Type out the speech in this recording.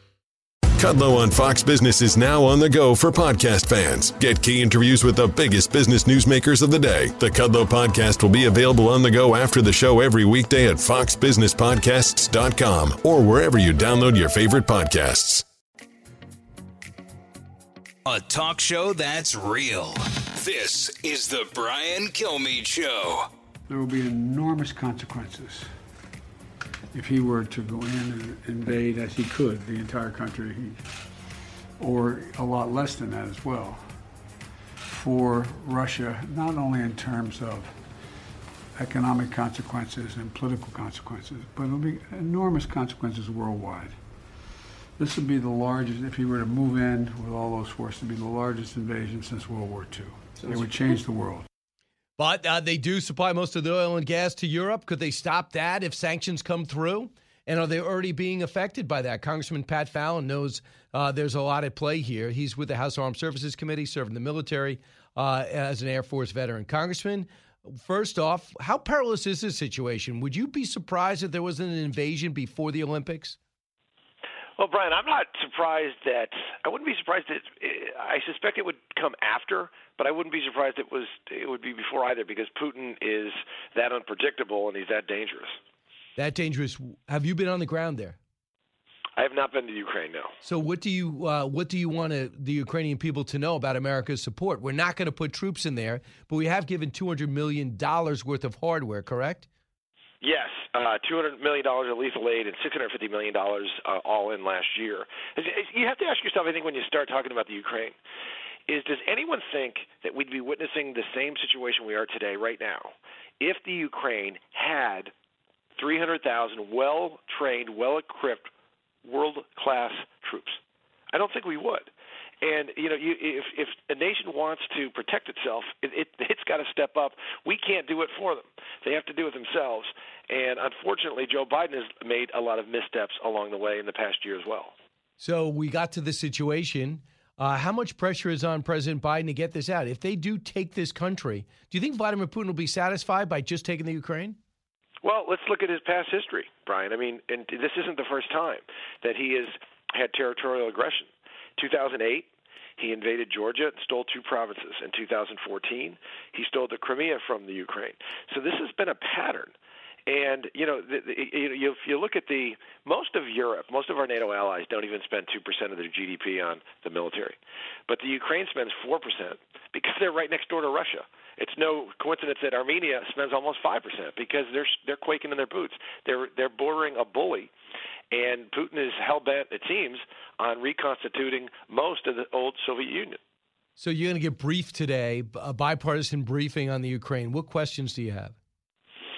Kudlow on Fox Business is now on the go for podcast fans. Get key interviews with the biggest business newsmakers of the day. The Kudlow podcast will be available on the go after the show every weekday at foxbusinesspodcasts.com or wherever you download your favorite podcasts. A talk show that's real. This is the Brian Kilmeade Show. There will be enormous consequences if he were to go in and invade, as he could, the entire country, or a lot less than that as well, for Russia, not only in terms of economic consequences and political consequences, but it'll be enormous consequences worldwide. This would be the largest, if he were to move in with all those forces, it'd be the largest invasion since World War II. It would change the world. But uh, they do supply most of the oil and gas to Europe. Could they stop that if sanctions come through? And are they already being affected by that? Congressman Pat Fallon knows uh, there's a lot at play here. He's with the House Armed Services Committee, serving the military uh, as an Air Force veteran. Congressman, first off, how perilous is this situation? Would you be surprised if there was an invasion before the Olympics? Well, Brian, I'm not surprised that I wouldn't be surprised that I suspect it would come after, but I wouldn't be surprised it was it would be before either because Putin is that unpredictable and he's that dangerous. That dangerous. Have you been on the ground there? I have not been to Ukraine. No. So what do you uh, what do you want to, the Ukrainian people to know about America's support? We're not going to put troops in there, but we have given two hundred million dollars worth of hardware. Correct? Yes, uh, $200 million of lethal aid and $650 million uh, all in last year. You have to ask yourself, I think, when you start talking about the Ukraine, is does anyone think that we'd be witnessing the same situation we are today, right now, if the Ukraine had 300,000 well trained, well equipped, world class troops? I don't think we would. And you know, you, if if a nation wants to protect itself, it, it it's got to step up. We can't do it for them; they have to do it themselves. And unfortunately, Joe Biden has made a lot of missteps along the way in the past year as well. So we got to the situation. Uh, how much pressure is on President Biden to get this out? If they do take this country, do you think Vladimir Putin will be satisfied by just taking the Ukraine? Well, let's look at his past history, Brian. I mean, and this isn't the first time that he has had territorial aggression. 2008, he invaded Georgia and stole two provinces. In 2014, he stole the Crimea from the Ukraine. So this has been a pattern. And you know, the, the, if you look at the most of Europe, most of our NATO allies don't even spend two percent of their GDP on the military, but the Ukraine spends four percent because they're right next door to Russia. It's no coincidence that Armenia spends almost five percent because they're they're quaking in their boots. They're they're bordering a bully, and Putin is hell bent, it seems, on reconstituting most of the old Soviet Union. So you're going to get briefed today, a bipartisan briefing on the Ukraine. What questions do you have?